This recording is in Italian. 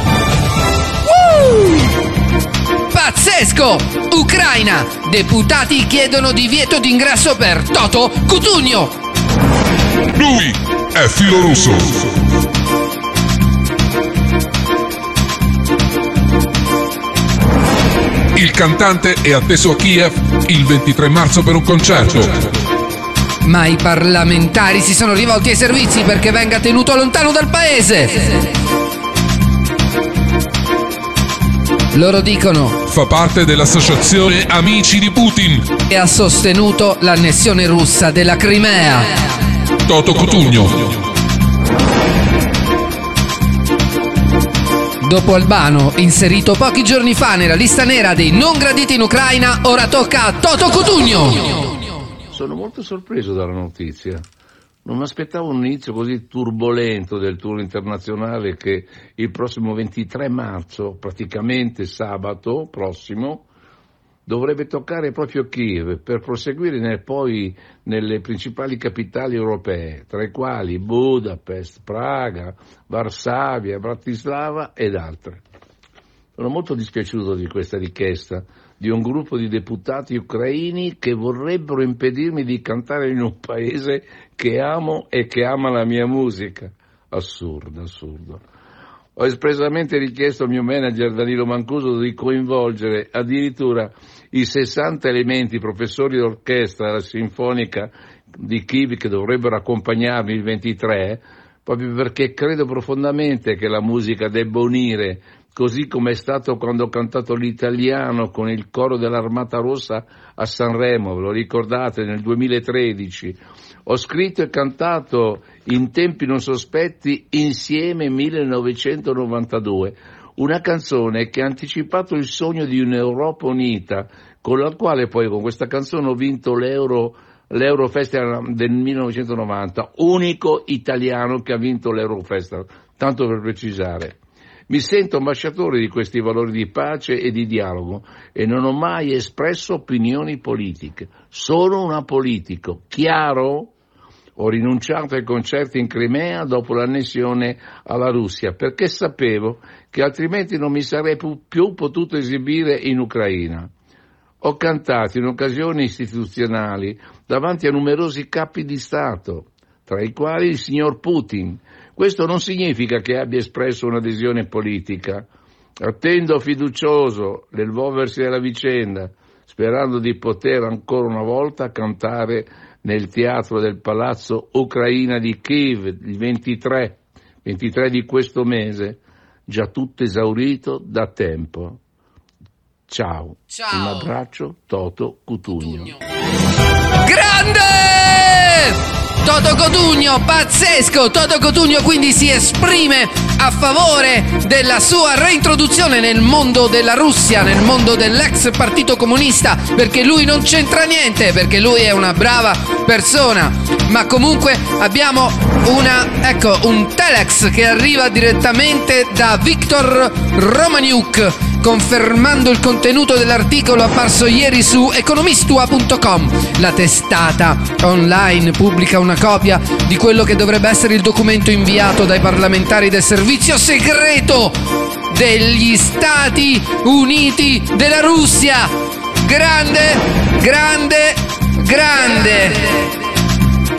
Pazzesco! Ucraina! Deputati chiedono divieto d'ingresso per Toto Cutugno! Lui è filorusso! Il cantante è atteso a Kiev il 23 marzo per un concerto. Ma i parlamentari si sono rivolti ai servizi perché venga tenuto lontano dal paese. Loro dicono Fa parte dell'associazione Amici di Putin. e ha sostenuto l'annessione russa della Crimea. Toto Cutugno. Dopo Albano, inserito pochi giorni fa nella lista nera dei non graditi in Ucraina, ora tocca a Toto Cutugno. Sono molto sorpreso dalla notizia. Non mi aspettavo un inizio così turbolento del tour internazionale che il prossimo 23 marzo, praticamente sabato prossimo, dovrebbe toccare proprio Kiev per proseguire nel- poi nelle principali capitali europee, tra i quali Budapest, Praga, Varsavia, Bratislava ed altre. Sono molto dispiaciuto di questa richiesta di un gruppo di deputati ucraini che vorrebbero impedirmi di cantare in un paese che amo e che ama la mia musica. Assurdo, assurdo. Ho espressamente richiesto al mio manager Danilo Mancuso di coinvolgere addirittura i 60 elementi professori d'orchestra della Sinfonica di Kiev che dovrebbero accompagnarmi il 23, proprio perché credo profondamente che la musica debba unire, così come è stato quando ho cantato l'italiano con il coro dell'Armata Rossa a Sanremo, ve lo ricordate, nel 2013. Ho scritto e cantato in tempi non sospetti insieme 1992, una canzone che ha anticipato il sogno di un'Europa unita, con la quale poi con questa canzone ho vinto l'Euro, l'Eurofestival del 1990, unico italiano che ha vinto l'Eurofestival, tanto per precisare. Mi sento ambasciatore di questi valori di pace e di dialogo e non ho mai espresso opinioni politiche. Sono un apolitico, chiaro? Ho rinunciato ai concerti in Crimea dopo l'annessione alla Russia perché sapevo che altrimenti non mi sarei più potuto esibire in Ucraina. Ho cantato in occasioni istituzionali davanti a numerosi capi di Stato, tra i quali il signor Putin. Questo non significa che abbia espresso un'adesione politica. Attendo fiducioso l'evolversi della vicenda, sperando di poter ancora una volta cantare nel teatro del Palazzo Ucraina di Kiev il 23, 23 di questo mese, già tutto esaurito da tempo. Ciao. Ciao. Un abbraccio, Toto Cutugno. Grande! Toto Cotugno, pazzesco! Toto Cotugno quindi si esprime a favore della sua reintroduzione nel mondo della Russia, nel mondo dell'ex partito comunista, perché lui non c'entra niente, perché lui è una brava persona. Ma comunque abbiamo una, ecco, un telex che arriva direttamente da Viktor Romaniuk confermando il contenuto dell'articolo apparso ieri su economistua.com. La testata online pubblica una copia di quello che dovrebbe essere il documento inviato dai parlamentari del servizio segreto degli Stati Uniti della Russia. Grande, grande, grande.